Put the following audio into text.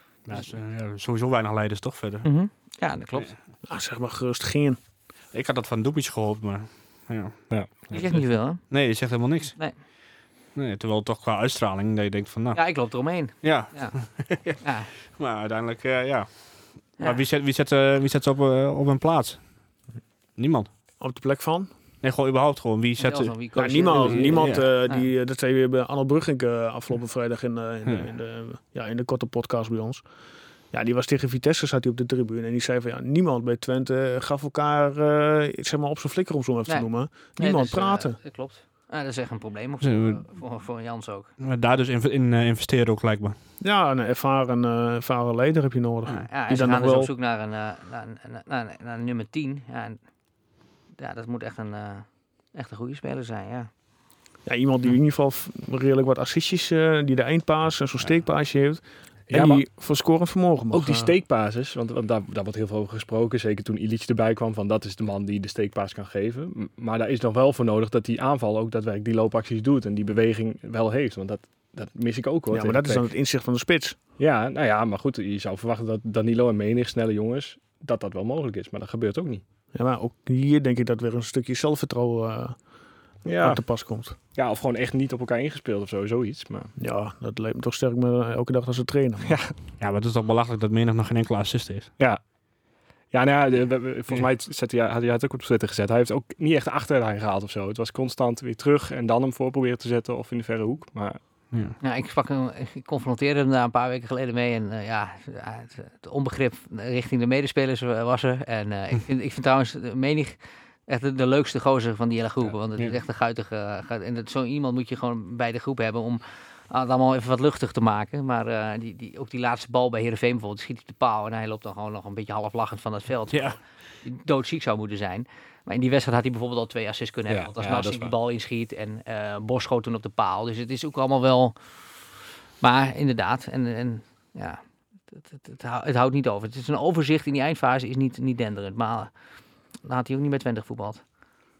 Ja, dus, ja, sowieso weinig leiders toch verder. Ja, dat klopt. Ah, zeg maar gerust geen. Ik had dat van Doepjes gehoopt, maar ja. Je zegt niet veel, hè? Nee, je zegt helemaal niks. Nee. Nee, terwijl toch qua uitstraling dat je denkt van nou, Ja, ik loop eromheen. ja. Ja. ja. Maar uiteindelijk, eh, ja. Ja. Maar wie zet, wie zet, eh, wie zet ze op, op een plaats? Niemand. Op de plek van? Nee, gewoon überhaupt gewoon. Wie zet... Wie Ja, niemand. niemand Ja. eh, die, eh, dat zei we bij Arnold Brugink eh, afgelopen vrijdag in, de, in, de, Ja. in, de, ja, in de korte podcast bij ons. Ja, die was tegen Vitesse, zat hij op de tribune. En die zei van ja, niemand bij Twente gaf elkaar eh, zeg maar op zijn flikker om zo even te noemen. Nee, Niemand dus, praten. dat klopt. Ja, dat is echt een probleem op voor, voor Jans ook. Maar daar dus in, in investeren ook lijkt me. Ja, een ervaren, eh, ervaren leider heb je nodig. Ja, ja, en die ze dan gaan nog dus wel... op zoek naar een, eh, naar, een- naar, naar, naar een nummer 10. Ja, en, ja, dat moet echt een, eh, echt een goede speler zijn, ja. Ja, iemand die in ieder geval redelijk wat assistjes, eh, die de eindpaas en zo'n steekpaasje heeft. En Ja, maar die voor scorend vermogen mag. ook die eh, steekbasis, want, want daar, daar wordt heel veel over gesproken. Zeker toen Ilic erbij kwam, van dat is de man die de steekpaas kan geven. Maar daar is nog wel voor nodig dat die aanval ook daadwerkelijk die loopacties doet en die beweging wel heeft. Want dat, dat mis ik ook hoor. Ja, maar dat is dan het inzicht van de spits. Ja, nou ja, maar goed, je zou verwachten dat Danilo en Menig, snelle jongens, dat dat wel mogelijk is. Maar dat gebeurt ook niet. Ja, maar ook hier denk ik dat weer een stukje zelfvertrouwen eh Ja, aan te pas komt. ja, of gewoon echt niet op elkaar ingespeeld of zo, zoiets. Maar Ja, dat lijkt me toch sterk me elke dag als een trainer. Ja. Ja, maar het is toch belachelijk dat Menig nog geen enkele assist heeft. ja. Ja, nou ja, de- volgens mij zette hij, had hij het ook op Twitter gezet. Hij heeft ook niet echt de achterlijn gehaald of zo. Het was constant weer terug en dan hem voor proberen te zetten of in de verre hoek. Maar Ja. Ik, sprak hem, ik confronteerde hem daar een paar weken geleden mee. En eh, ja, het, het onbegrip richting de medespelers was er. En eh, ik, vind, ik vind trouwens menig echt de, de leukste gozer van die hele groep. Ja. Want het is echt een guitige... eh, en dat- zo iemand moet je gewoon bij de groep hebben om ah, het allemaal even wat luchtig te maken. Maar die, die, ook die laatste bal bij Heerenveen bijvoorbeeld, schiet hij op de paal. En hij loopt dan gewoon nog een beetje half lachend van het veld. Ja. Die doodziek zou moeten zijn. Maar in die wedstrijd had hij bijvoorbeeld al twee assists kunnen Ja, hebben. Want ja, als dat Nassi die bal inschiet en eh Bos schoot toen op de paal. Dus het is ook allemaal wel... Maar inderdaad, en, en ja, het, het, het, hou- het houdt niet over. Het is een overzicht in die eindfase is niet, niet denderend. Maar dan had hij ook niet met 20 voetbald.